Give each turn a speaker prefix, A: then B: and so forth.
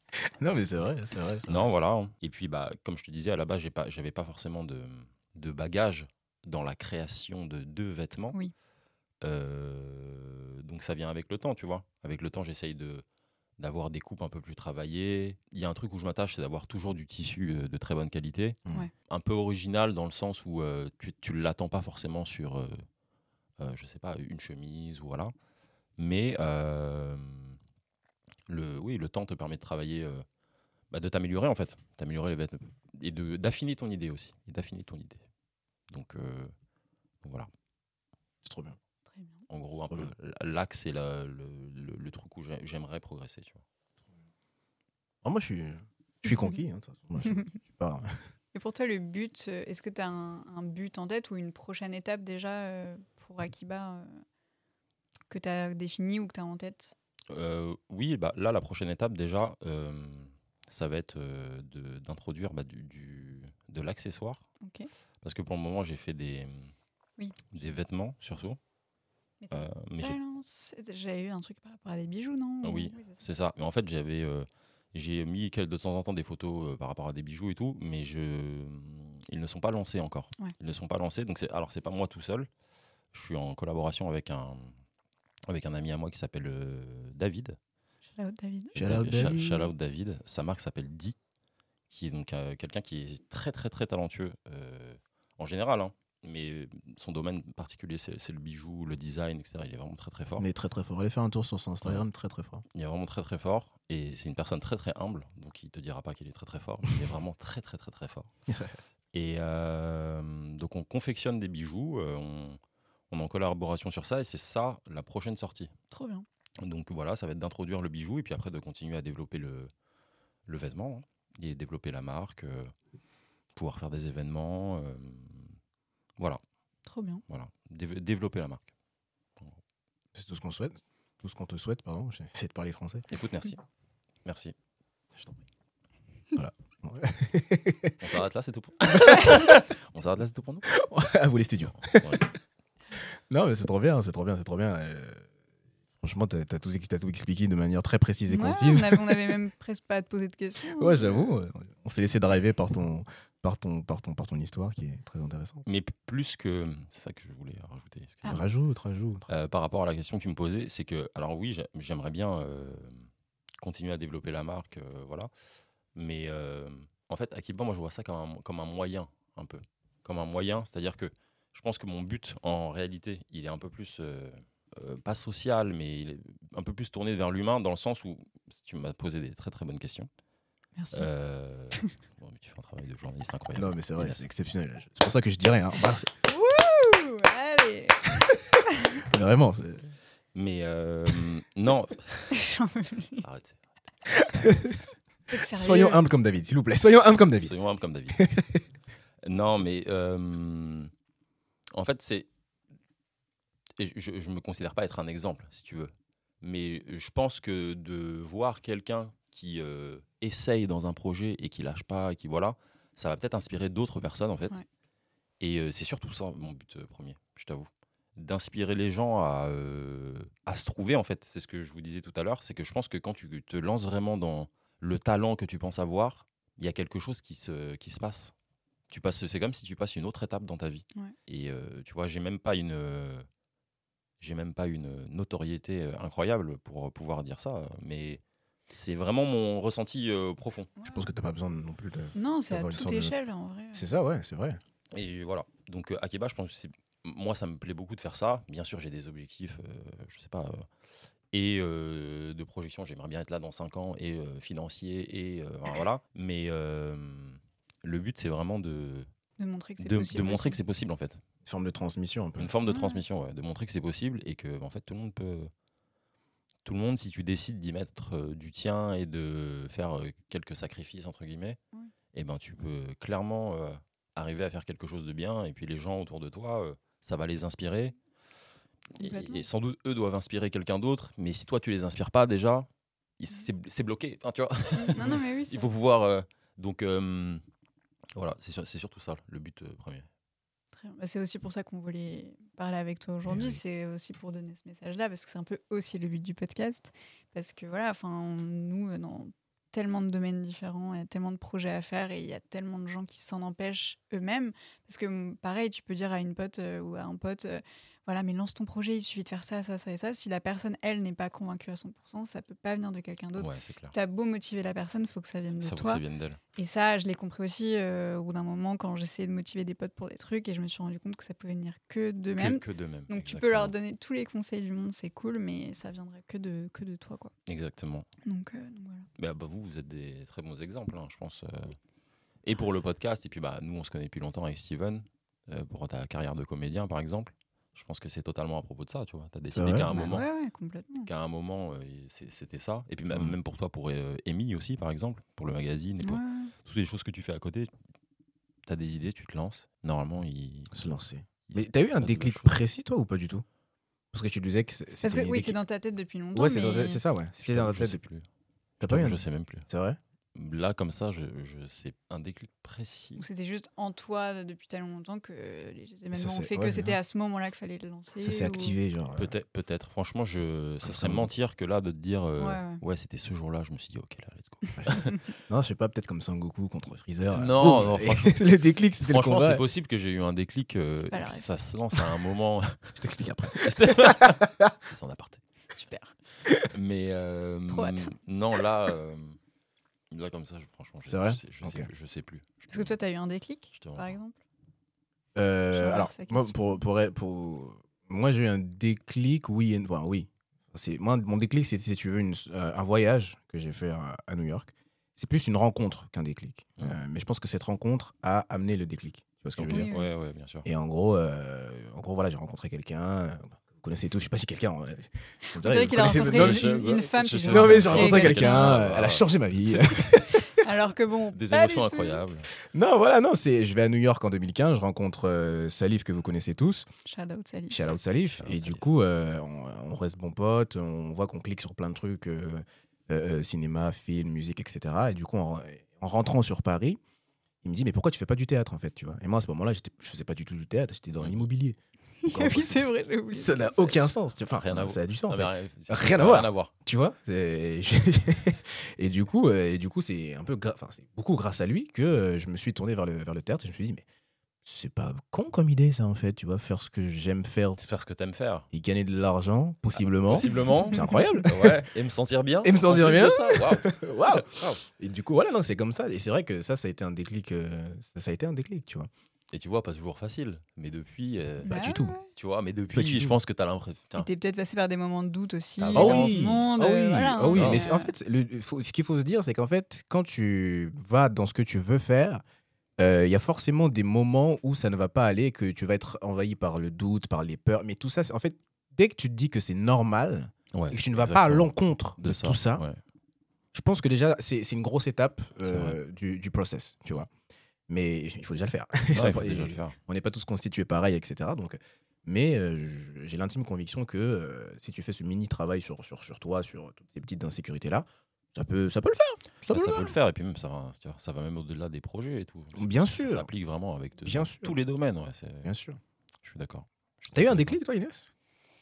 A: Non, mais c'est vrai, c'est vrai. ça.
B: Non, voilà. Et puis, bah, comme je te disais, à la base, j'ai pas- j'avais pas forcément de, de bagage dans la création de deux vêtements.
C: Oui.
B: Euh, donc, ça vient avec le temps, tu vois. Avec le temps, j'essaye de d'avoir des coupes un peu plus travaillées. Il y a un truc où je m'attache, c'est d'avoir toujours du tissu euh, de très bonne qualité.
A: Mm.
C: Mmh. Ouais.
B: Un peu original dans le sens où euh, tu tu ne l'attends pas forcément sur, euh, euh, je sais pas, une chemise ou voilà. Mais euh, le, oui, le temps te permet de travailler euh, bah, de t'améliorer en fait, t'améliorer les vêtements et de d'affiner ton idée aussi, et d'affiner ton idée. Donc euh, voilà,
A: C'est trop bien.
C: Très bien.
B: en gros un
A: Trop
B: peu
A: bien.
B: l'axe et la- le, le- le truc où j'ai- j'aimerais progresser, tu vois.
A: Ah, moi, je suis, je suis conquis. hein, de toute façon. Moi, je, je suis pas-
C: Et pour toi, le but, euh, est-ce que tu as un, un but en tête ou une prochaine étape déjà euh, pour Akiba euh, que tu as définie ou que tu as en tête
B: Euh, oui, bah, là la prochaine étape déjà, euh, ça va être euh, de- d'introduire bah, du, du- de l'accessoire,
C: Ok.
B: parce que pour le moment j'ai fait des
C: Oui. Ah,
B: des vêtements surtout,
C: Mais t'as
B: euh, mais j'ai
C: Balance. J'avais eu un truc par rapport à des bijoux, non
B: Ah oui,
C: c'est ça.
B: C'est ça. Mais en fait, j'avais, euh, j'ai mis quel- de temps en temps des photos euh, par rapport à des bijoux et tout, mais je, ils ne sont pas lancés encore.
C: Ouais.
B: Ils ne sont pas lancés. Donc c'est, alors c'est pas moi tout seul. Je suis en collaboration avec un, avec un ami à moi qui s'appelle euh, David.
C: Shout out, David.
A: Shout out
B: Sha-
A: David.
B: shout out David. Sa marque s'appelle Di, qui est donc euh, quelqu'un qui est très très très talentueux euh, en général. hein. Mais son domaine particulier, c'est, c'est le bijou, le design, etc. Il est vraiment très très fort.
A: Mais très, très fort. Allez faire un tour sur son Instagram, très, très fort.
B: Il est vraiment très très fort et c'est une personne très très humble, donc il te dira pas qu'il est très très fort, mais il est vraiment très très très très fort. Et euh, donc on confectionne des bijoux, euh, on, on est en collaboration sur ça et c'est ça la prochaine sortie.
C: Trop bien.
B: Donc voilà, ça va être d'introduire le bijou et puis après de continuer à développer le, le vêtement hein, et développer la marque, euh, pouvoir faire des événements, euh, voilà,
C: Trop bien.
B: voilà, Déve- développer la marque.
A: C'est tout ce qu'on souhaite. Tout ce qu'on te souhaite, pardon. J'essaie de parler français.
B: Écoute, merci, merci.
A: Je t'en prie. Voilà.
B: On s'arrête là, c'est tout. Pour... on s'arrête là, c'est tout pour nous.
A: à vous les studios.
B: Ouais.
A: Non, mais c'est trop bien, c'est trop bien, c'est trop bien. euh, Franchement, t'as t'as tout, t'as tout expliqué de manière très précise et
C: Ouais,
A: concise.
C: on, avait, on avait même presque pas à te poser de questions.
A: Ouais, j'avoue. euh, On s'est laissé driver par ton, par, ton, par, ton, par ton histoire qui est très intéressante.
B: Mais p- plus que. C'est ça que je voulais rajouter.
C: Ah.
B: excusez-moi.
A: Rajoute, rajoute.
B: Euh, par rapport à la question que tu me posais, c'est que. Alors oui, j'a- j'aimerais bien euh, continuer à développer la marque, euh, voilà. Mais euh, en fait, Akiba, moi, je vois ça comme un, comme un moyen, un peu. Comme un moyen, c'est-à-dire que je pense que mon but, en réalité, il est un peu plus. euh, euh, pas social, mais il est un peu plus tourné vers l'humain, dans le sens où tu m'as posé des très très bonnes questions.
C: Merci.
B: Euh, bon, mais tu fais un travail de journaliste incroyable.
A: Non, mais c'est vrai, c'est exceptionnel. Je- C'est pour ça que je dirais. Hein. Voilà, c'est-
C: Ouh, allez
A: Bah, Vraiment. c'est-
B: Mais euh, non,
C: J'en peux plus.
B: arrête.
C: Faut être sérieux.
A: Soyons humbles comme David, s'il vous plaît. Soyons humbles comme David.
B: Soyons humbles comme David. non, mais euh, en fait, c'est. et Je ne me considère pas être un exemple, si tu veux. Mais je pense que de voir quelqu'un qui euh, essaye dans un projet et qui lâche pas, et qui voilà, ça va peut-être inspirer d'autres personnes, en fait.
C: Ouais.
B: Et euh, c'est surtout ça, mon but euh, premier, je t'avoue. D'inspirer les gens à, euh, à se trouver, en fait. C'est ce que je vous disais tout à l'heure. C'est que je pense que quand tu te lances vraiment dans le talent que tu penses avoir, il y a quelque chose qui se, qui se passe. Tu passes, c'est comme si tu passes une autre étape dans ta vie.
C: Ouais.
B: Et euh, tu vois, j'ai même pas une, euh, j'ai même pas une notoriété euh, incroyable pour pouvoir dire ça, mais c'est vraiment mon ressenti euh, profond.
A: Je pense que t'as pas besoin non plus de.
C: Non, c'est à
A: D'avoir une
C: toute
A: sorte de-
C: échelle, en vrai.
A: C'est ça, ouais, c'est vrai.
B: Et voilà. Donc euh, Akeba, je pense que c'est moi ça me plaît beaucoup de faire ça. Bien sûr, j'ai des objectifs, euh, je sais pas euh, et euh, de projection, j'aimerais bien être là dans 5 ans et euh, financier et euh, voilà, mais euh, le but c'est vraiment de
C: De montrer que c'est
B: de,
C: possible.
B: de montrer
C: aussi. Mmh.
B: que c'est possible en fait.
A: Une forme de transmission un peu.
B: Une forme de
C: Ouais.
B: transmission, ouais, de montrer que c'est possible et que en fait tout le monde peut tout le monde si tu décides d'y mettre euh, du tien et de faire euh, quelques sacrifices entre guillemets,
C: Ouais.
B: et ben tu peux clairement euh, arriver à faire quelque chose de bien et puis les gens autour de toi euh, ça va les inspirer Et-
C: Complètement.
B: et, sans doute eux doivent inspirer quelqu'un d'autre mais si toi tu les inspires pas déjà ils- c'est c'est bloqué Enfin, tu vois
C: Non, non, mais oui,
B: il
C: ça-
B: faut pouvoir euh, Donc euh, voilà, c'est sur- c'est surtout ça le but euh, premier.
C: Très bien. Bah, C'est aussi pour ça qu'on voulait parler avec toi
B: Eh
C: aujourd'hui.
D: oui.
C: C'est aussi pour donner ce message-là, parce que c'est un peu aussi le but du podcast. Parce que voilà, enfin, on- nous, euh, dans tellement de domaines différents, il y a tellement de projets à faire et il y a tellement de gens qui s'en empêchent eux-mêmes. Parce que m- pareil, tu peux dire à une pote euh, ou à un pote, euh, voilà, mais lance ton projet, il suffit de faire ça, ça, ça et ça. Si la personne, elle, n'est pas convaincue à 100%, ça peut pas venir de quelqu'un d'autre.
B: Ouais, c'est clair.
C: T'as beau motiver la personne, faut que ça vienne de
B: Ça faut que
C: toi.
B: ça vienne d'elle.
C: Et ça, je l'ai compris aussi euh, au bout d'un moment quand j'essayais de motiver des potes pour des trucs et je me suis rendu compte que ça pouvait venir que
B: Que-
C: d'eux-mêmes.
B: Que, d'eux-mêmes.
C: Donc tu peux leur
B: exactement.
C: donner tous les conseils du monde, c'est cool, mais ça viendrait que de, que de toi. Quoi.
B: Exactement.
C: Donc, euh, donc voilà.
B: Bah, bah, vous, vous êtes des très bons exemples, hein, je pense. euh, et pour le podcast, et puis bah, nous, on se connaît depuis longtemps avec Steven, euh, pour ta carrière de comédien, par exemple. Je pense que c'est totalement à propos de ça, tu vois. Tu as décidé
A: vrai,
B: qu'à un
C: Ouais,
B: moment,
C: Bah Ouais, ouais, complètement.
B: qu'à un moment euh, et c'est- c'était ça. Et puis bah,
A: Mhm.
B: même pour toi, pour euh, Amy aussi, par exemple, pour le magazine, et pour
C: Ouais, ouais.
B: toutes les choses que tu fais à côté, tu as des idées, tu te lances. Normalement, il.
A: Se lancer.
B: il
A: Mais
B: se-
A: t'as
B: il
A: eu
B: se
A: un
B: passe de
A: déclic
B: choses.
A: précis, toi, ou pas du tout Parce que tu disais que c'est- c'était.
C: Parce que
A: des
C: oui, c'est
A: déclics.
C: dans ta tête depuis longtemps.
A: Ouais, c'est dans
C: mais...
A: ta- c'est ça, ouais. C'était dans la
B: Je
A: tête
B: sais
A: depuis.
B: plus.
A: T'as pas eu un-
B: Je sais même plus.
A: C'est vrai
B: Là, comme ça, je, je- c'est un déclic précis.
C: Ou c'était juste en toi euh, depuis tellement longtemps que les événements
A: ça,
C: ont
A: c'est-
C: fait
A: ouais,
C: que c'était à ce moment-là qu'il fallait le lancer.
A: Ça s'est
C: ou-
A: activé, genre. euh,
B: Peut-être, peut-être. Franchement, je, ça
A: Comme ça.
B: serait mentir que là de te dire, euh,
C: Ouais,
B: ouais,
C: ouais.
B: c'était ce jour-là. Je me suis dit, ok, là, let's go.
A: Non, je sais pas, peut-être comme Sangoku contre Freezer. là.
B: Non,
A: Boum
B: non,
A: Et
B: franchement-
A: le déclic, c'était le
B: Franchement,
A: combat.
B: c'est possible que j'ai eu un déclic. euh,
C: Pas la
B: et que
C: ref.
B: ça se lance à un moment.
A: Je t'explique après.
B: C'est son aparté.
C: Super.
B: Mais euh,
C: Trop hâte.
B: non, là, euh, là comme ça, je- franchement, je,
A: C'est vrai
B: je sais, je sais
A: Ok.
B: plus- je sais plus. Je
C: Parce que
B: te-
C: toi, t'as eu un déclic,
B: je te
C: par exemple
A: Euh,
C: Je renverse
A: alors,
C: la
A: moi,
C: question.
A: pour, pour, pour- moi j'ai eu un déclic, oui, et- enfin, oui. C'est, moi, mon déclic, c'était, si tu veux, une- euh, un voyage que j'ai fait à, à New York. C'est plus une rencontre qu'un déclic.
B: Mhm.
A: Euh, mais je pense que cette rencontre a amené le déclic. Tu vois ce que je veux
C: Oui,
A: dire
C: oui.
B: Ouais, ouais, bien sûr.
A: Et en gros, euh, en gros voilà, j'ai rencontré quelqu'un. euh, Vous connaissez tous, je sais pas si quelqu'un. euh, on
C: On dirait qu'il a
A: vous connaissez-
C: rencontré
A: non,
C: une,
A: mais-
B: je-
C: une- une
B: ouais,
C: femme.
B: je
C: qui
B: sais.
C: lui a
A: Non, mais j'ai
B: j'ai
A: rencontré
B: rencontré
A: quelqu'un,
B: quelqu'un,
A: euh, elle a changé ma vie.
C: Alors que bon,
B: Des
C: pas
B: émotions
C: du tout.
B: incroyables.
A: non, voilà, non, c'est, je vais à New York en 2015, je rencontre euh, Salif que vous connaissez tous.
C: Shout out, Sally.
A: Shout out Salif.
B: Shout out
A: Et du
B: Salif.
A: coup, euh, on, on reste bon pote, on voit qu'on clique sur plein de trucs, euh, euh, euh, cinéma, film, musique, etc. Et du coup, en, en rentrant sur Paris, il me dit, mais pourquoi tu fais pas du théâtre en fait, tu vois Et moi, à ce moment-là, j'étais- je faisais pas du tout du théâtre, j'étais dans l'immobilier. Donc, en
C: oui,
A: vrai,
C: c'est vrai, j'ai oublié.
A: Ça n'a aucun sens, tu vois. Enfin,
B: Rien à Ah, bah.
A: ça, ça a du
B: Non,
A: sens.
B: mais
A: mais-
B: rien,
A: Rien à voir.
B: Rien à voir.
A: tu vois C'est- et du coup euh, et du coup c'est un peu gra- enfin, c'est beaucoup grâce à lui que euh, je me suis tourné vers le vers le théâtre et je me suis dit mais c'est pas con comme idée ça en fait tu vois faire ce que j'aime faire
B: C'est faire ce que t'aimes faire.
A: et gagner de l'argent
B: Ah,
A: possiblement
B: Possiblement.
A: c'est incroyable
B: Ouais. Et me sentir bien.
A: Et me
B: en
A: sentir
B: plus de
A: bien.
B: ça, waouh.
A: Waouh et du coup voilà non c'est comme ça et c'est vrai que ça ça a été un déclic euh, ça, ça a été un déclic tu vois
B: Et tu vois, pas toujours facile. Mais depuis, euh,
A: Bah,
C: Bah
A: du tout
C: ouais.
B: tu vois, mais
A: Pas
B: depuis,
A: du
B: je
A: tout.
B: pense que t'as l'impression. tiens,
C: Et t'es peut-être passé par des moments de doute aussi.
B: Ah
C: dans
B: bah
A: Ah
B: oui.
C: ce monde,
A: Ah oui,
C: euh, voilà,
A: ah oui,
C: hein,
B: non.
A: mais c'est- en fait, le- faut- ce qu'il faut se dire, c'est qu'en fait, quand tu vas dans ce que tu veux faire, euh, il y a forcément des moments où ça ne va pas aller, que tu vas être envahi par le doute, par les peurs, mais tout ça, c'est- en fait, dès que tu te dis que c'est normal
B: ouais,
A: et que tu ne vas pas à
B: exactement.
A: l'encontre de, tout ça,
B: ouais.
A: je pense que déjà, c'est c'est une grosse étape
B: C'est
A: euh, du, du process, tu vois. Mais il faut déjà le faire.
B: Ouais,
A: Ça
B: il faut
A: prend-
B: déjà le faire.
A: on n'est pas tous constitués pareil, etc. Donc, mais euh, je- j'ai l'intime conviction que euh, si tu fais ce mini travail sur, sur, sur toi, sur toutes ces petites insécurités là, ça peut, ça peut le faire. Ça
B: Bah,
A: peut
B: ça
A: le faire.
B: peut le faire. Et puis même, ça va, tu vois, ça va même au-delà des projets et tout. C'est-
A: Bien
B: ça-
A: sûr.
B: Ça s'applique vraiment avec de-
A: Bien sûr.
B: tous les domaines. Ouais, c'est-
A: Bien sûr.
B: je suis d'accord. Je suis
A: T'as eu un
B: d'accord.
A: déclic toi, Inès